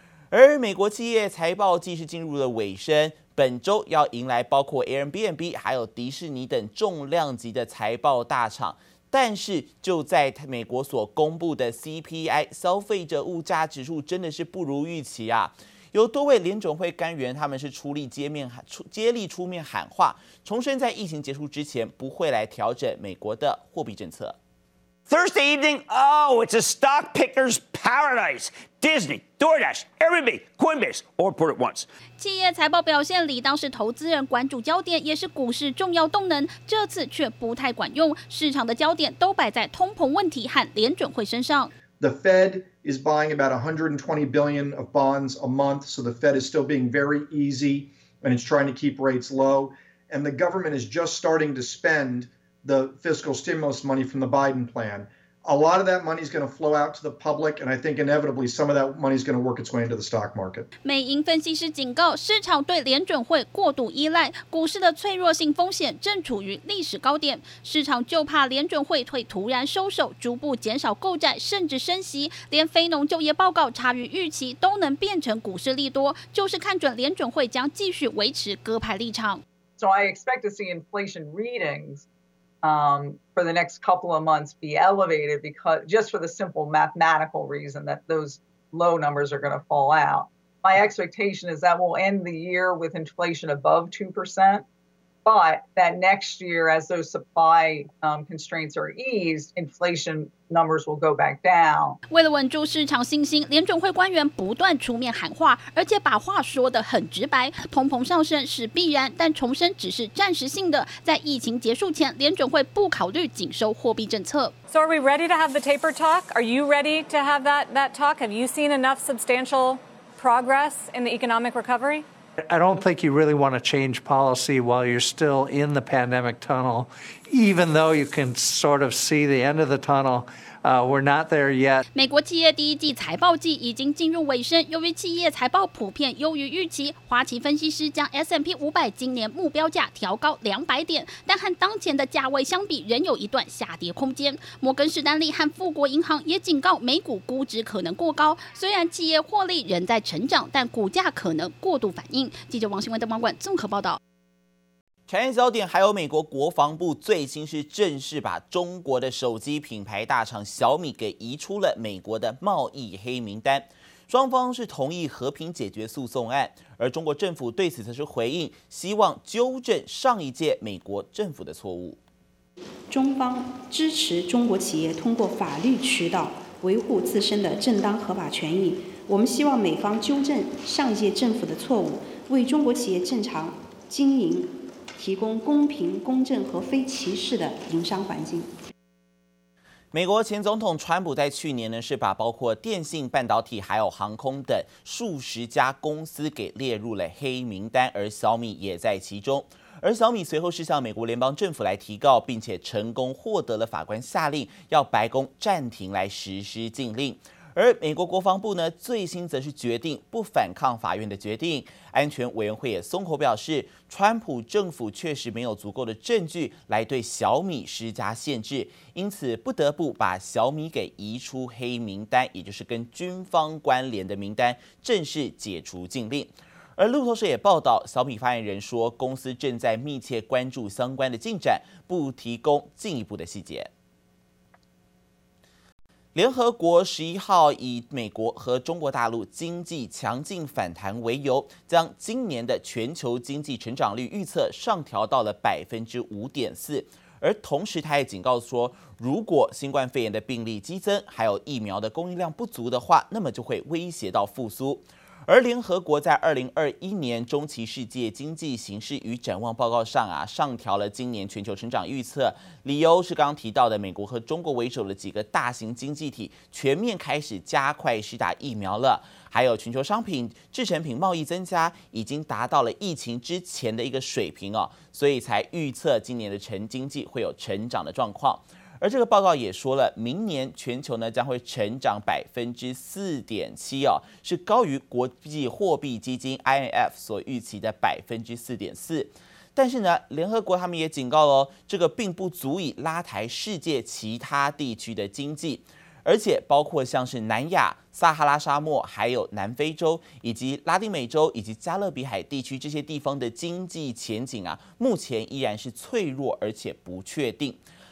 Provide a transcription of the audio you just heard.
而美国企业财报季是进入了尾声，本周要迎来包括 Airbnb 还有迪士尼等重量级的财报大厂。但是就在美国所公布的 CPI 消费者物价指数真的是不如预期啊！有多位联准会官员他们是出力接面喊出接力出面喊话，重申在疫情结束之前不会来调整美国的货币政策。Thursday evening, oh, it's a stock picker's paradise. Disney, DoorDash, Airbnb, Coinbase, all put at once. the Fed is buying about 120 billion of bonds a month, so the Fed is still being very easy and it's trying to keep rates low. And the government is just starting to spend the fiscal stimulus money from the Biden plan. A lot of that money is going to flow out to the public, and I think inevitably some of that money is going to work its way into the stock market. 美银分析师警告，市场对联准会过度依赖，股市的脆弱性风险正处于历史高点。市场就怕联准会会突然收手，逐步减少购债，甚至升息。连非农就业报告差于预期，都能变成股市利多，就是看准联准会将继续维持鸽派立场。So I expect to see inflation readings. Um, for the next couple of months be elevated because just for the simple mathematical reason that those low numbers are going to fall out. My expectation is that we'll end the year with inflation above 2% but that next year, as those supply um, constraints are eased, inflation numbers will go back down. 为了稳住市场信心，联准会官员不断出面喊话，而且把话说得很直白：通膨上升是必然，但重申只是暂时性的。在疫情结束前，联准会不考虑紧收货币政策。So are we ready to have the taper talk? Are you ready to have that that talk? Have you seen enough substantial progress in the economic recovery? I don't think you really want to change policy while you're still in the pandemic tunnel, even though you can sort of see the end of the tunnel, we're not there yet. 美国企业第一季财报季已经进入尾声，由于企业财报普遍优于预期，花旗分析师将 S M P 五百今年目标价调高两百点，但和当前的价位相比，仍有一段下跌空间。摩根士丹利和富国银行也警告，美股估值可能过高。虽然企业获利仍在成长，但股价可能过度反应。记者王新文、邓宝冠综合报道。产业焦点还有美国国防部最新是正式把中国的手机品牌大厂小米给移出了美国的贸易黑名单，双方是同意和平解决诉讼案，而中国政府对此则是回应，希望纠正上一届美国政府的错误。中方支持中国企业通过法律渠道维护自身的正当合法权益，我们希望美方纠正上一届政府的错误，为中国企业正常经营。提供公平、公正和非歧视的营商环境。美国前总统川普在去年呢，是把包括电信、半导体还有航空等数十家公司给列入了黑名单，而小米也在其中。而小米随后是向美国联邦政府来提告，并且成功获得了法官下令，要白宫暂停来实施禁令。而美国国防部呢，最新则是决定不反抗法院的决定。安全委员会也松口表示，川普政府确实没有足够的证据来对小米施加限制，因此不得不把小米给移出黑名单，也就是跟军方关联的名单，正式解除禁令。而路透社也报道，小米发言人说，公司正在密切关注相关的进展，不提供进一步的细节。联合国十一号以美国和中国大陆经济强劲反弹为由，将今年的全球经济成长率预测上调到了百分之五点四，而同时他也警告说，如果新冠肺炎的病例激增，还有疫苗的供应量不足的话，那么就会威胁到复苏。而联合国在二零二一年中期世界经济形势与展望报告上啊，上调了今年全球成长预测，理由是刚刚提到的美国和中国为首的几个大型经济体全面开始加快施打疫苗了，还有全球商品制成品贸易增加已经达到了疫情之前的一个水平哦，所以才预测今年的成经济会有成长的状况。而这个报告也说了，明年全球呢将会成长百分之四点七哦，是高于国际货币基金 IMF 所预期的百分之四点四。但是呢，联合国他们也警告哦，这个并不足以拉抬世界其他地区的经济，而且包括像是南亚、撒哈拉沙漠、还有南非洲以及拉丁美洲以及加勒比海地区这些地方的经济前景啊，目前依然是脆弱而且不确定。